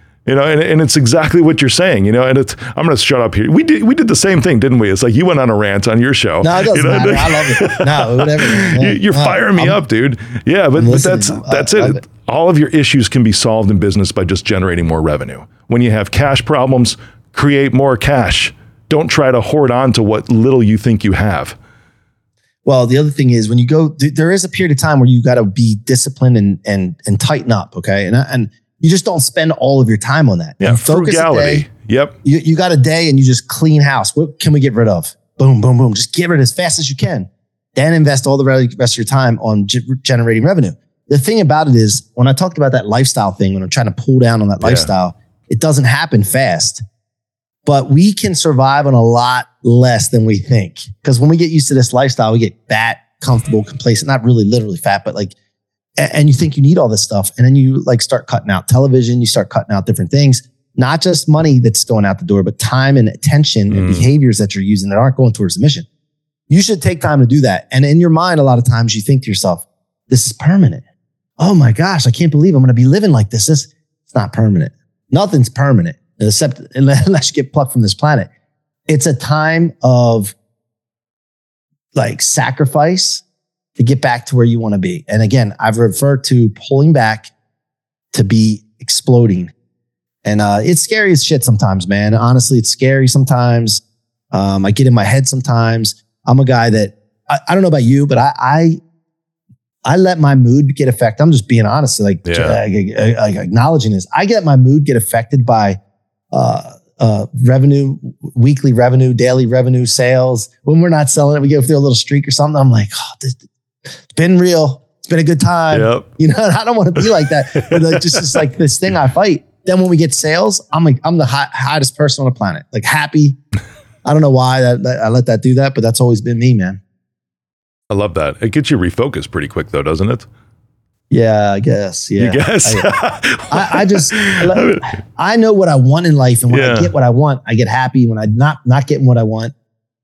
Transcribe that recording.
You know, and, and it's exactly what you're saying. You know, and it's I'm going to shut up here. We did we did the same thing, didn't we? It's like you went on a rant on your show. No, it doesn't you know? matter. I love it. No, whatever. man. You- You're No, firing me I'm- up, dude. Yeah, but, but that's that's I it. it. All of your issues can be solved in business by just generating more revenue. When you have cash problems, create more cash. Don't try to hoard on to what little you think you have. Well, the other thing is when you go, there is a period of time where you got to be disciplined and and and tighten up. Okay, and and you just don't spend all of your time on that. Yeah, focus frugality. day. Yep. You you got a day and you just clean house. What can we get rid of? Boom, boom, boom. Just get rid as fast as you can. Then invest all the rest of your time on ge- generating revenue. The thing about it is, when I talked about that lifestyle thing, when I'm trying to pull down on that Yeah. lifestyle, it doesn't happen fast. but we can survive on a lot less than we think. Because when we get used to this lifestyle, we get fat, comfortable, complacent, not really literally fat, but like, and you think you need all this stuff. And then you like start cutting out television, you start cutting out different things, not just money that's going out the door, but time and attention and Mm. behaviors that you're using that aren't going towards the mission. You should take time to do that. And in your mind, a lot of times you think to yourself, this is permanent. Oh my gosh, I can't believe I'm going to be living like this. This it's not permanent. Nothing's permanent except unless you get plucked from this planet. It's a time of like sacrifice to get back to where you want to be. And again, I've referred to pulling back to be exploding. And uh, it's scary as shit sometimes, man. Honestly, it's scary sometimes. Um, I get in my head sometimes. I'm a guy that I, I don't know about you, but I, I I let my mood get affected. I'm just being honest, like, Yeah. like, like, acknowledging this. I get my mood get affected by uh, uh, revenue, weekly revenue, daily revenue, sales. When we're not selling it, we go through a little streak or something. I'm like, oh, this, it's been real. It's been a good time. Yep. You know, and I don't want to be like that. But like, just it's like this thing I fight. Then when we get sales, I'm like, I'm the hot, hottest person on the planet. Like happy. I don't know why that, that I let that do that, but that's always been me, man. I love that. It gets you refocused pretty quick, though, doesn't it? Yeah, I guess. Yeah. You guess. I, I just I, I know what I want in life, and when Yeah. I get what I want, I get happy. When I'm not not getting what I want,